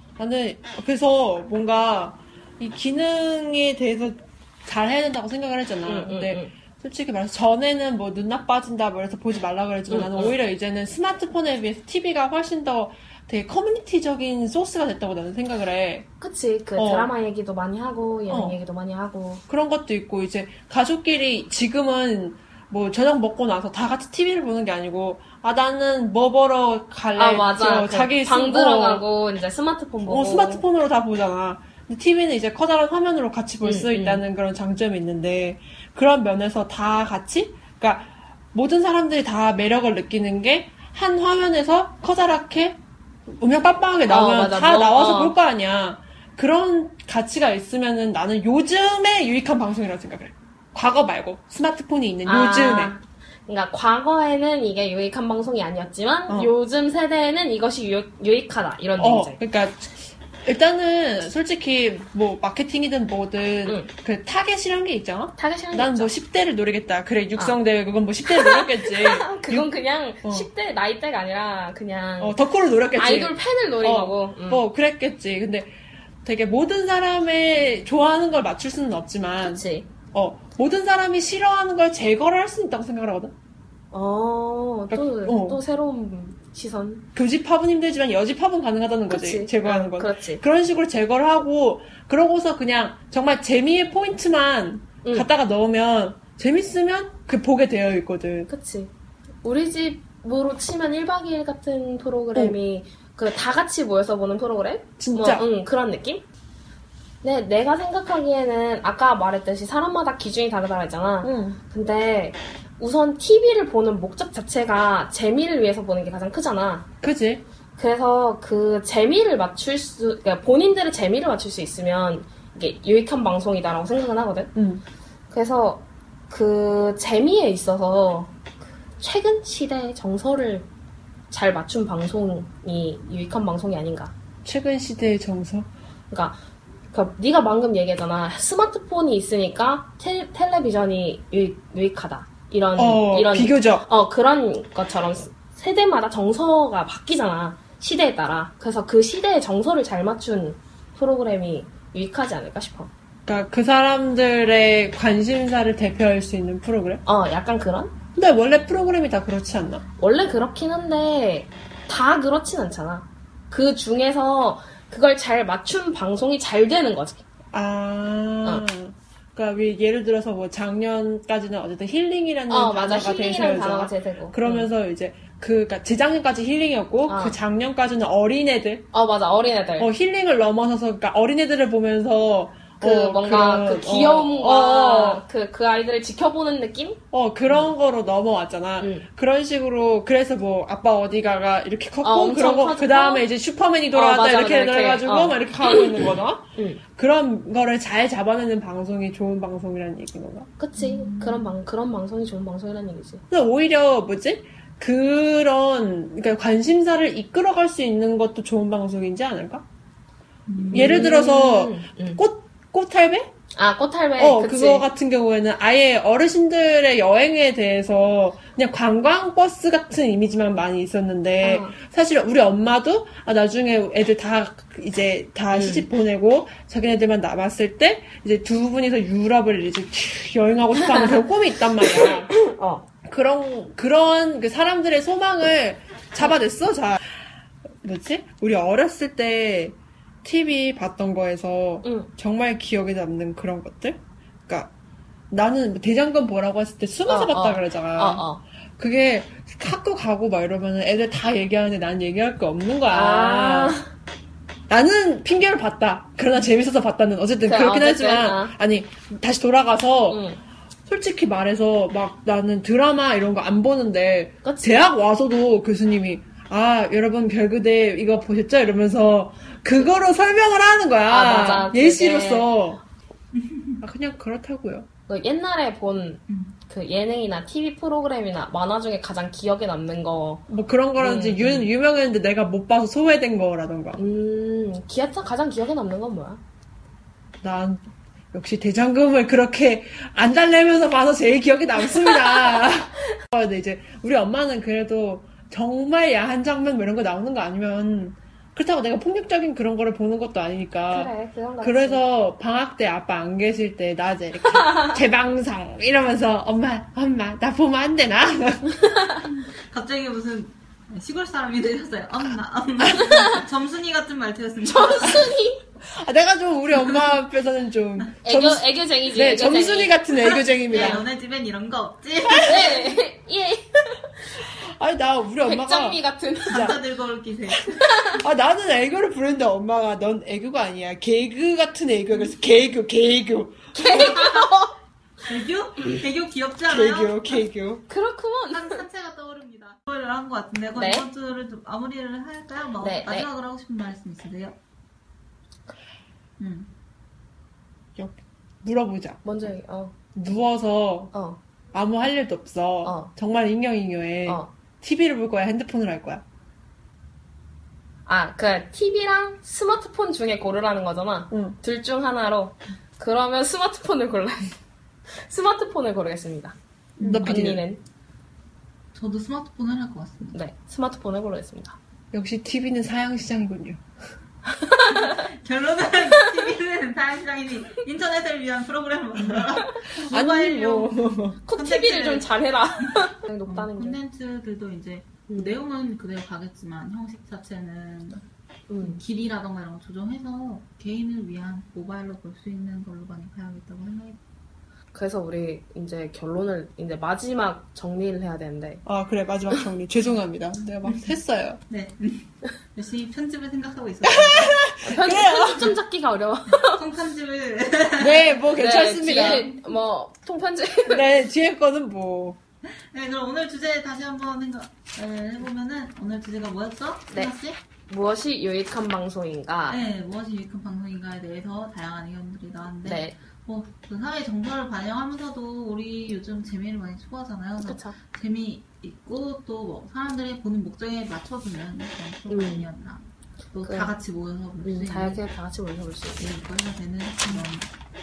나는 그래서 뭔가 이 기능에 대해서 잘 해야 된다고 생각을 했잖아. 응, 응, 근데 응. 솔직히 말해서 전에는 뭐 눈 나빠진다 뭐 해서 보지 말라 그랬지만 응, 나는 응. 오히려 이제는 스마트폰에 비해서 TV가 훨씬 더 되게 커뮤니티적인 소스가 됐다고 나는 생각을 해. 그치 그 어. 드라마 얘기도 많이 하고 연예인 어. 얘기도 많이 하고 그런 것도 있고 이제 가족끼리 지금은 뭐 저녁 먹고 나서 다 같이 TV를 보는 게 아니고 아 나는 뭐 보러 갈래 아 맞아 네. 저 그 자기 방 쓰고 들어가고 이제 스마트폰 보고 어, 스마트폰으로 다 보잖아. 근데 TV는 이제 커다란 화면으로 같이 볼 수 음, 있다는 그런 장점이 있는데 그런 면에서 다 같이 그러니까 모든 사람들이 다 매력을 느끼는 게 한 화면에서 커다랗게 음향 빵빵하게 나오면 어, 맞아. 다 뭐, 나와서 어. 볼 거 아니야. 그런 가치가 있으면은 나는 요즘에 유익한 방송이라고 생각해. 과거 말고 스마트폰이 있는 아, 요즘에. 그러니까 과거에는 이게 유익한 방송이 아니었지만 어. 요즘 세대에는 이것이 유, 익하다 이런 어, 얘기지 그러니까 일단은 솔직히 뭐 마케팅이든 뭐든 응. 그 타겟이란 게 있잖아. 타겟이라는 난 뭐 10대를 노리겠다. 아. 그래, 육성대회 그건 뭐 10대를 노렸겠지. 게- 그건 그냥 어. 10대 나이대가 아니라 그냥 어, 덕후를 노렸겠지. 아이돌 팬을 노린 어, 거고 음. 뭐 그랬겠지. 근데 되게 모든 사람의 좋아하는 걸 맞출 수는 없지만 그치 어, 모든 사람이 싫어하는 걸 제거를 할 수 있다고 생각을 하거든. 어, 또, 어. 또 새로운 시선 교집합은 힘들지만 여집합은 가능하다는 거지. 그치 제거하는 어, 건. 그렇지 그런 식으로 제거를 하고 그러고서 그냥 정말 재미의 포인트만 응. 갖다가 넣으면 재밌으면 그 보게 되어 있거든. 그치. 우리 집으로 치면 1박 2일 같은 프로그램이 그 다 같이 모여서 보는 프로그램? 진짜. 뭐, 응, 그런 느낌? 네, 내가 생각하기에는 아까 말했듯이 사람마다 기준이 다르다고 했잖아. 응. 근데 우선 TV를 보는 목적 자체가 재미를 위해서 보는 게 가장 크잖아. 그지? 그래서 그 재미를 맞출 수, 그러니까 본인들의 재미를 맞출 수 있으면 이게 유익한 방송이다라고 생각은 하거든. 응. 그래서 그 재미에 있어서 최근 시대의 정서를 잘 맞춘 방송이 유익한 방송이 아닌가. 최근 시대의 정서. 그러니까, 그러니까 네가 방금 얘기했잖아. 스마트폰이 있으니까 텔, 텔레비전이 유익, 유익하다. 이런 어, 이런 비교적. 어 그런 것처럼 세대마다 정서가 바뀌잖아. 시대에 따라. 그래서 그 시대의 정서를 잘 맞춘 프로그램이 유익하지 않을까 싶어. 그러니까 그 사람들의 관심사를 대표할 수 있는 프로그램? 어, 약간 그런? 근데 원래 프로그램이 다 그렇지 않나? 원래 그렇긴 한데 다 그렇진 않잖아. 그 중에서 그걸 잘 맞춘 방송이 잘 되는 거지. 아. 그러니까 왜 예를 들어서 뭐 작년까지는 어쨌든 힐링이라는 어, 맞아. 단어가 힐링이라는 되셔야죠. 단어가 제대고. 그러면서 이제 그 그러니까 재작년까지 힐링이었고 어. 그 작년까지는 어린애들 어, 맞아. 어린애들. 어, 힐링을 넘어서서 그러니까 어린애들을 보면서 그 어, 뭔가 그런, 그 귀여움과 어, 어, 그, 그 아이들을 지켜보는 느낌? 어, 그런 거로 넘어왔잖아. 음. 그런 식으로 그래서 뭐 아빠 어디가가 이렇게 컸고 어, 엄청 그런 거 커지고. 그 다음에 이제 슈퍼맨이 돌아왔다 맞아, 이렇게 맞아, 이렇게. 해가지고 어. 막 이렇게 하고 있는 거나 음. 그런 거를 잘 잡아내는 방송이 좋은 방송이라는 얘기인 건가? 그치. 음. 그런 방, 그런 방송이 좋은 방송이라는 얘기지. 근데 오히려 뭐지? 그런 그러니까 관심사를 이끌어갈 수 있는 것도 좋은 방송이지 않을까? 예를 들어서 음, 음. 꽃 꽃할배? 아, 꽃할배. 어 그치. 그거 같은 경우에는 아예 어르신들의 여행에 대해서 그냥 관광 버스 같은 이미지만 많이 있었는데 아. 사실 우리 엄마도 아, 나중에 애들 다 이제 음. 다 시집 보내고 자기네들만 남았을 때 이제 두 분이서 유럽을 이제 쭉 여행하고 싶어하는 그런 꿈이 있단 말이야. 어. 그런 그런 그 사람들의 소망을 잡아냈어. 자, 뭐지? 우리 어렸을 때 TV 봤던 거에서 응. 정말 기억에 남는 그런 것들. 그러니까 나는 대장금 보라고 했을 때 숨어서 어, 봤다 어. 어, 그러잖아. 어. 그게 학교 가고 막 이러면 애들 다 얘기하는데 난 얘기할 게 없는 거야. 아. 나는 핑계를 봤다. 그러나 재밌어서 봤다는 어쨌든 그래, 그렇긴 어쨌든, 하지만 어. 아니 다시 돌아가서 응. 솔직히 말해서 막 나는 드라마 이런 거 안 보는데 그치. 대학 와서도 교수님이 아 여러분 별그대 이거 보셨죠 이러면서 그거로 설명을 하는 거야 아, 맞아. 그게. 예시로서 아, 그냥 그렇다고요 그 옛날에 본 음. 그 예능이나 TV 프로그램이나 만화 중에 가장 기억에 남는 거. 뭐 그런 거라든지 음, 유, 음. 유명했는데 내가 못 봐서 소외된 거라던가 음, 기아차 가장 기억에 남는 건 뭐야? 난 역시 대장금을 그렇게 안 달래면서 봐서 제일 기억에 남습니다 어, 근데 이제 우리 엄마는 그래도 정말 야한 장면 뭐 이런 거 나오는 거 아니면 그렇다고 내가 폭력적인 그런 거를 보는 것도 아니니까 그래, 그런 거. 그래서 방학 때 아빠 안 계실 때 낮에 이렇게 재방송 이러면서 엄마 엄마 나 보면 안 되나? 음. 갑자기 무슨 시골 사람이 되셨어요. 엄나 엄나 점순이 같은 말투였습니다. 점순이 아, 내가 좀 우리 엄마 앞에서는 좀 애교 점수- 애교쟁이지. 네, 애교쟁이. 점순이 같은 야, 애교쟁입니다. 너네 집엔 이런 거 없지? 네, 예. 아니 나 우리 엄마가 백장미 같은. 남자 들고 올 기세. 아 나는 애교를 부르는데 엄마가 넌 애교가 아니야 개그 같은 애교야 그래서 개교 개교 개교? 개교 귀엽지 않아요? 개교 개교 그렇구만. 한 산채가 떠오릅니다. 그걸 한것 같은데 그럼 네. 이번 주를 좀 마무리를 할까요? 뭐 네, 마지막으로 하고 싶은 말씀 있으세요? 음. 물어보자 먼저 얘기. 어, 누워서 어, 아무 할 일도 없어 어. 정말 잉여잉여해 어. TV를 볼 거야 핸드폰을 할 거야 아, 그 TV랑 스마트폰 중에 고르라는 거잖아. 응. 둘 중 하나로. 그러면 스마트폰을 골라요. 스마트폰을 고르겠습니다. 너 아, 비디는 음, 언니는 저도 스마트폰을 할 것 같습니다. 네, 스마트폰을 고르겠습니다. 역시 TV는 사양시장이군요. 결론은 TV는 사회시장이니 인터넷을 위한 프로그램을 만들어라. 모바일용 콕 TV를 좀 잘해라. 높다는 네. 게. 콘텐츠들도 이제 뭐 음. 내용은 그대로 가겠지만 형식 자체는 음. 길이라던가 이런 거 조정해서 개인을 위한 모바일로 볼 수 있는 걸로 많이 가야겠다고 생각이 그래서 우리 이제 결론을 이제 마지막 정리를 해야 되는데 아 그래 마지막 정리 죄송합니다. 내가 막 했어요. 네. 열심히 편집을 생각하고 있었어요. 편집, 편집 좀 잡기가 어려워. 성편집을. 네 뭐 괜찮습니다. 네, 뒤에 뭐 통편집. 네 뒤에 거는 뭐 네, 그럼 오늘 주제 다시 한번 생각, 네, 해보면은 오늘 주제가 뭐였죠? 네. 아. 승아 씨? 무엇이 유익한 방송인가? 네, 무엇이 유익한 방송인가에 대해서 다양한 의견들이 나왔는데 네, 뭐, 그 사회 정보를 반영하면서도 우리 요즘 재미를 많이 추구하잖아요. 그래서 그쵸. 재미있고 또 뭐 사람들이 보는 목적에 맞춰주는 그런 프로그램이었나. 또 그래. 다 같이 모여서 볼수 음, 있는 다양하게 다 같이 모여서 볼 수 있는. 네, 거기가 되는 그런